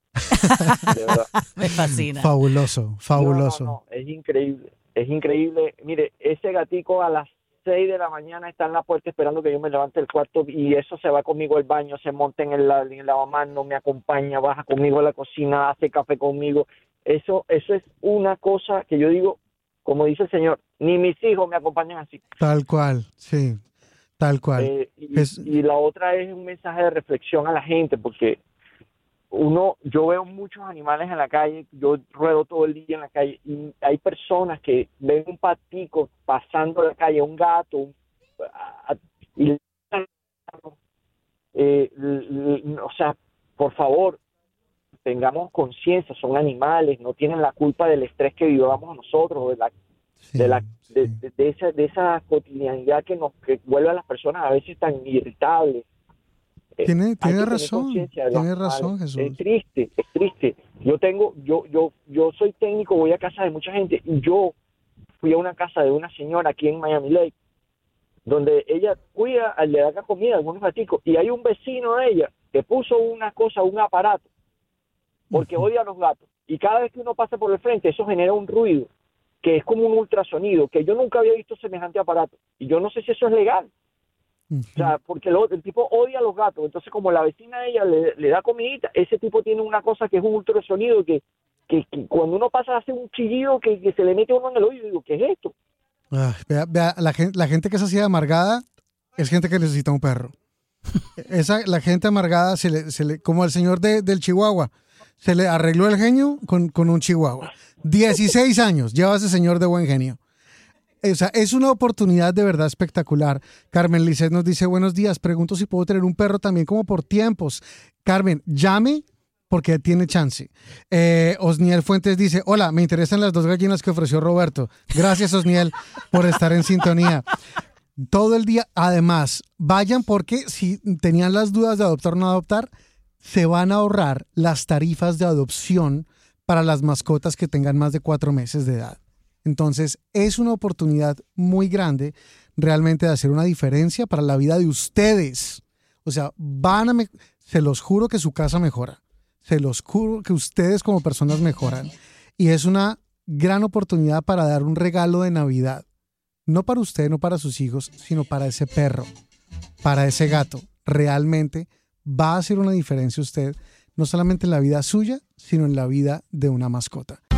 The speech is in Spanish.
De verdad. Me fascina. Fabuloso, fabuloso. No, no, no, es increíble, es increíble. Mire, ese gatico a las 6 de la mañana está en la puerta esperando que yo me levante del cuarto y eso se va conmigo al baño, se monta en el, en el lavamanos, me acompaña, baja conmigo a la cocina, hace café conmigo. Eso, eso es una cosa que yo digo, como dice el señor, ni mis hijos me acompañan así. Tal cual, sí, tal cual. Eh, y, Es- y la otra es un mensaje de reflexión a la gente, porque uno, yo veo muchos animales en la calle, yo ruedo todo el día en la calle y hay personas que ven un patico pasando la calle, un gato, un- a- y eh, o sea, por favor, tengamos conciencia, son animales, no tienen la culpa del estrés que vivamos nosotros, de la Sí, de la sí. de, de- de esa de esa cotidianidad que nos que vuelve a las personas a veces tan irritables Eh, Tiene- tiene razón, tiene razón, Jesús. es triste es triste. Yo tengo yo yo yo soy técnico voy a casa de mucha gente y yo fui a una casa de una señora aquí en Miami Lake donde ella cuida le da comida a algunos gaticos y hay un vecino de ella que puso una cosa un aparato porque odia a los gatos y cada vez que uno pasa por el frente eso genera un ruido que es como un ultrasonido, que yo nunca había visto semejante aparato. Y yo no sé si eso es legal. O sea, porque lo- el tipo odia a los gatos. Entonces, como la vecina de ella le, le da comidita, ese tipo tiene una cosa que es un ultrasonido que, que, que cuando uno pasa hace un chillido que, que se le mete uno en el oído. Y digo, ¿qué es esto? Ay, vea, vea, la, gente, la gente que es así de amargada es gente que necesita un perro. Esa, la gente amargada, se le, se le, como el señor de- del Chihuahua, se le arregló el genio con, con un Chihuahua. 16 años lleva ese señor de buen genio. O sea, es una oportunidad de verdad espectacular. Carmen Lisset nos dice, buenos días, pregunto si puedo tener un perro también como por tiempos. Carmen, llame porque tiene chance. Eh, Osniel Fuentes dice, hola, me interesan las dos gallinas que ofreció Roberto. Gracias, Osniel, por estar en sintonía. Todo el día, además, vayan porque si tenían las dudas de adoptar o no adoptar, se van a ahorrar las tarifas de adopción para las mascotas que tengan más de cuatro meses de edad. Entonces, es una oportunidad muy grande realmente de hacer una diferencia para la vida de ustedes. O sea, van a, me- se los juro que su casa mejora. Se los juro que ustedes como personas mejoran. Y es una gran oportunidad para dar un regalo de Navidad. No para usted, no para sus hijos, sino para ese perro, para ese gato. Realmente va a hacer una diferencia usted, no solamente en la vida suya, sino en la vida de una mascota.